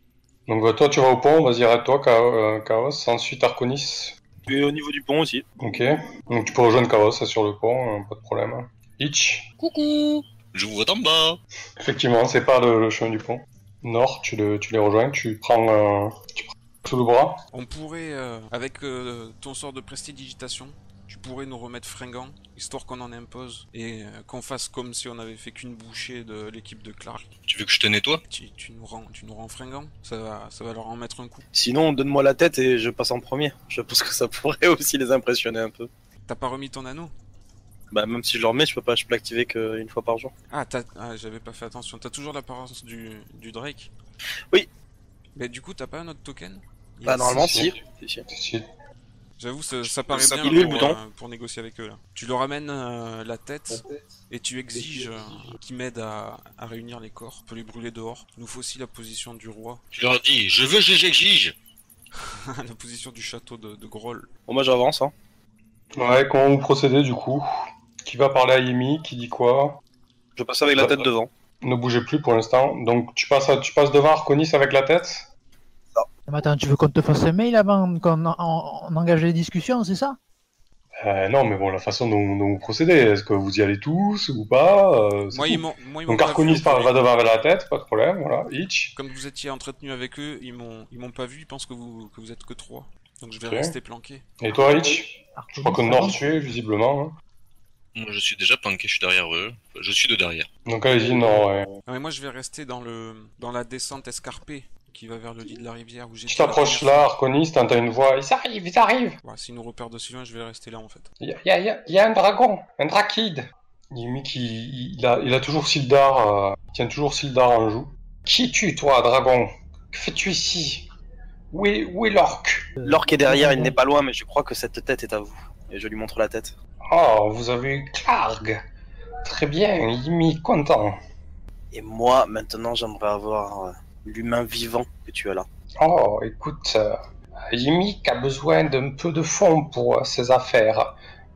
Donc euh, toi tu vas au pont, vas-y arrête-toi Chao- euh, Chaos, ensuite Arconis. Et au niveau du pont aussi. Ok, donc tu peux rejoindre Chaos sur le pont, euh, pas de problème. Itch, Coucou Je vous vois d'en bas effectivement c'est pas le, le chemin du pont. Nord, tu, le, tu les rejoins, tu prends, euh, tu prends sous le bras. On pourrait, euh, avec euh, ton sort de prestidigitation, tu pourrais nous remettre fringants, histoire qu'on en impose et euh, qu'on fasse comme si on avait fait qu'une bouchée de l'équipe de Clark. Tu veux que je te nettoie Tu, tu nous rends, tu nous rends fringants, ça va, ça va leur en mettre un coup. Sinon, donne-moi la tête et je passe en premier. Je pense que ça pourrait aussi les impressionner un peu. T'as pas remis ton anneau Bah, même si je le remets, je peux pas, je peux l'activer qu'une fois par jour. Ah, t'as- ah, j'avais pas fait attention. T'as toujours l'apparence du, du Drake Oui. Mais du coup, t'as pas un autre token Bah, Yes. normalement, si. si. Si, si. Si- J'avoue, ça, ça paraît Ça bien pilule le pour, bouton. euh, pour négocier avec eux là. Tu leur amènes euh, la tête et tu exiges euh, qu'ils m'aident à, à réunir les corps. On peut les brûler dehors. Il nous faut aussi la position du roi, Tu leur dis, je veux GG Gige la position du château de, de Groll. Bon, moi, j'avance, hein. Ouais, comment vous procédez du coup Qui va parler à Yemi Qui dit quoi Je passe avec la Bah, tête bah. devant. Ne bougez plus pour l'instant. Donc tu passes, à- tu passes devant Arconis avec la tête Mais attends, tu veux qu'on te fasse un mail avant qu'on en- en- on engage les discussions, c'est ça Euh, Non, mais bon, la façon dont, dont vous procédez, est-ce que vous y allez tous ou pas Euh, c'est Moi, tout. ils m'ont. moi, ils m'ont Donc pas vu Arconis au par- premier. va devant avec la tête, pas de problème, voilà, Itch. Comme vous étiez entretenu avec eux, ils m'ont, ils m'ont pas vu. Ils pensent que vous, que vous êtes que trois. Donc je vais Ok. rester planqué. Et toi, Itch Je crois que Arconis, Nord avant. tu es, visiblement. hein. Moi, je suis déjà planqué, je suis derrière eux. Je suis de derrière. Donc allez-y, Nord. ouais. Ah, mais moi, je vais rester dans le, dans la descente escarpée qui va vers le lit de la rivière où j'ai. Tu t'approches là, Arconis, t'entends une voix. Ils arrivent, ils arrivent S'ils nous repèrent de si loin, je vais rester là en fait. Il y, a- y a- y a un dragon, un drakide. Limite, il, il a, il a toujours Sildar, euh, il tient toujours Sildar en joue. Qui tu, toi, dragon Que fais-tu ici Où est, où est l'orque L'orque est derrière, il n'est pas loin, mais je crois que cette tête est à vous. Et je lui montre la tête. Oh, vous avez eu Clarg Très bien, Yimi, content. Et moi, maintenant, j'aimerais avoir euh, l'humain vivant que tu as là. Oh, écoute, euh, Yimi a besoin d'un peu de fonds pour euh, ses affaires.